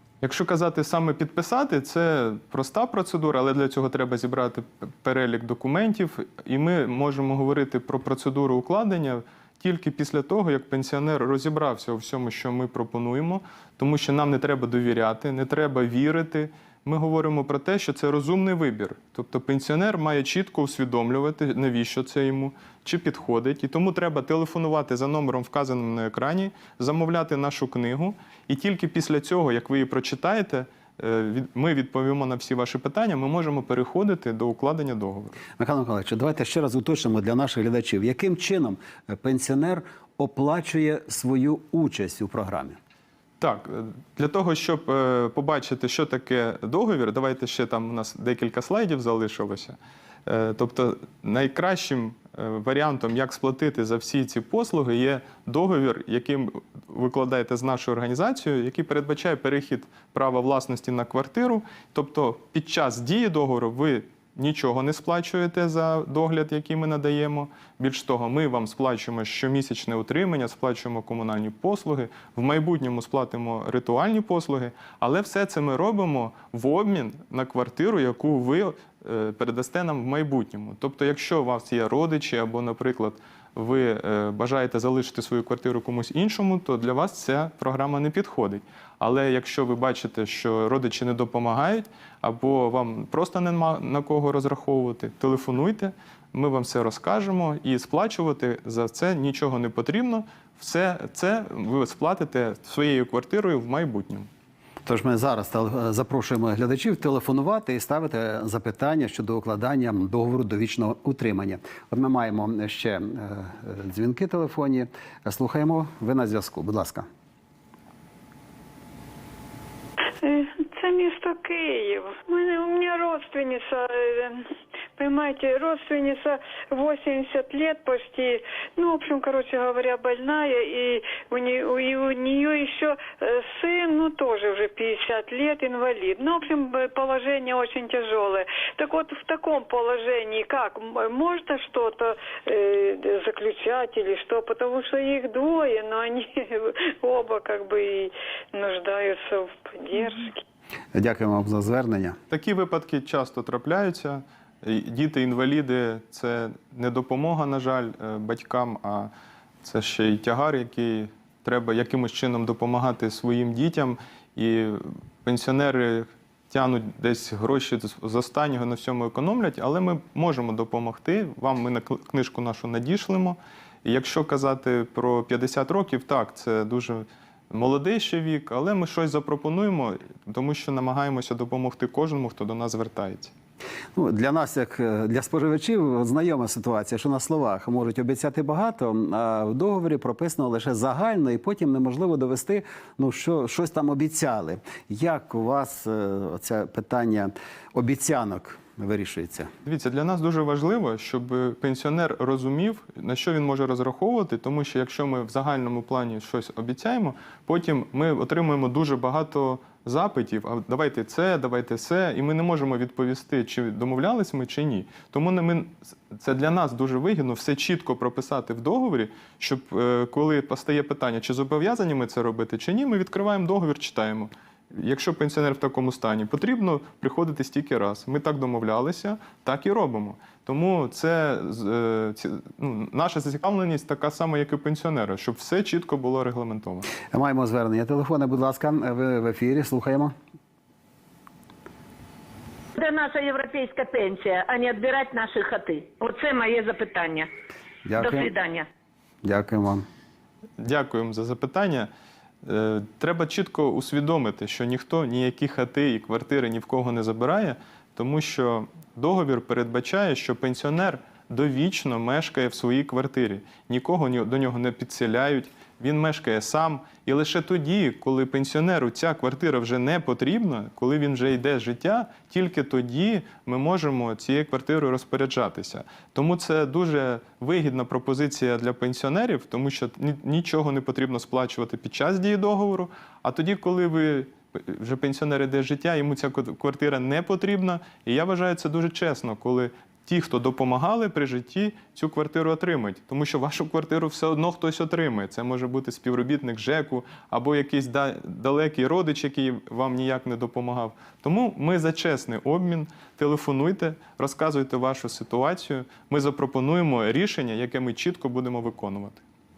Якщо казати саме підписати, це проста процедура, але для цього треба зібрати перелік документів, і ми можемо говорити про процедуру укладення тільки після того, як пенсіонер розібрався у всьому, що ми пропонуємо, тому що нам не треба довіряти, не треба вірити. Ми говоримо про те, що це розумний вибір. Тобто пенсіонер має чітко усвідомлювати, навіщо це йому, чи підходить. І тому треба телефонувати за номером, вказаним на екрані, замовляти нашу книгу. І тільки після цього, як ви її прочитаєте, е, ми відповімо на всі ваші питання, ми можемо переходити до укладення договору. Михайло Миколаївич, давайте ще раз уточнимо для наших глядачів, яким чином е, пенсіонер оплачує свою участь у програмі? Так, е, для того, щоб е, побачити, що таке договір, давайте ще там у нас декілька слайдів залишилося. Е, Тобто, найкращим варіантом, як сплатити за всі ці послуги, є договір, яким ви вкладаєте з нашою організацією, який передбачає перехід права власності на квартиру. Тобто, під час дії договору ви нічого не сплачуєте за догляд, який ми надаємо. Більш того, ми вам сплачуємо щомісячне утримання, сплачуємо комунальні послуги, в майбутньому сплатимо ритуальні послуги, але все це ми робимо в обмін на квартиру, яку ви е, передасте нам в майбутньому. Тобто, якщо у вас є родичі або, наприклад, ви е, бажаєте залишити свою квартиру комусь іншому, то для вас ця програма не підходить. Але якщо ви бачите, що родичі не допомагають, або вам просто нема на кого розраховувати, телефонуйте, ми вам все розкажемо і сплачувати за це нічого не потрібно. Все це ви сплатите своєю квартирою в майбутньому. Тож ми зараз запрошуємо глядачів телефонувати і ставити запитання щодо укладання договору довічного утримання. От ми маємо ще е, е, дзвінки телефонні. Слухаємо. Ви на зв'язку. Будь ласка. Е, Це місто Київ. У мене у мене родственниця, е, понимаете, родственница 80 лет почти, ну, в общем, короче говоря, больная, и у нее, у нее еще э, сын, ну, тоже уже 50 лет, инвалид. Ну, в общем, э, положение очень тяжелое. Так вот, в таком положении как? Можно что-то э, заключать или что? Потому что их двое, но они оба как бы и нуждаються в поддержке. Дякую вам за звернення. Такі випадки часто трапляються. І Діти-інваліди це не допомога, на жаль, е, батькам, а це ще й тягар, який треба якимось чином допомагати своїм дітям. І пенсіонери тягнуть десь гроші з- останнього на всьому економлять, але ми можемо допомогти. Вам ми на книжку нашу надішлемо. Якщо казати про 50 років, так, це дуже молодий ще вік, але ми щось запропонуємо, тому що намагаємося допомогти кожному, хто до нас звертається. Ну, для нас, як е, для споживачів, знайома ситуація, що на словах можуть обіцяти багато, а в договорі прописано лише загально, і потім неможливо довести, ну що щось там обіцяли. Як у вас е, це питання обіцянок вирішується? Дивіться, для нас дуже важливо, щоб пенсіонер розумів, на що він може розраховувати, тому що якщо ми в загальному плані щось обіцяємо, потім ми отримуємо дуже багато запитів. А давайте це, давайте це, і ми не можемо відповісти, чи домовлялись ми чи ні. Тому ми це для нас дуже вигідно все чітко прописати в договорі, щоб е, коли постає питання, чи зобов'язані ми це робити, чи ні, ми відкриваємо договір, читаємо. Якщо пенсіонер в такому стані, потрібно приходити стільки раз. Ми так домовлялися, так і робимо. Тому це е, ну, наша зацікавленість така сама, як і пенсіонера, щоб все чітко було регламентовано. Маємо звернення. Телефони, будь ласка, ви в ефірі. Слухаємо. Де наша європейська пенсія, а не відбирати наші хати? Оце моє запитання. До свидання. Дякую вам. Дякуємо за запитання. Е, Треба чітко усвідомити, що ніхто ніякі хати і квартири ні в кого не забирає, тому що договір передбачає, що пенсіонер довічно мешкає в своїй квартирі, нікого до нього не підселяють. Він мешкає сам, і лише тоді, коли пенсіонеру ця квартира вже не потрібна, коли він вже йде з життя, тільки тоді ми можемо цією квартирою розпоряджатися. Тому це дуже вигідна пропозиція для пенсіонерів, тому що нічого не потрібно сплачувати під час дії договору. А тоді, коли ви вже пенсіонер йде з життя, йому ця квартира не потрібна. І я вважаю це дуже чесно, коли ті, хто допомагали при житті, цю квартиру отримають. Тому що вашу квартиру все одно хтось отримає. Це може бути співробітник ЖЕКу або якийсь да- далекий родич, який вам ніяк не допомагав. Тому ми за чесний обмін. Телефонуйте, розказуйте вашу ситуацію. Ми запропонуємо рішення, яке ми чітко будемо виконувати.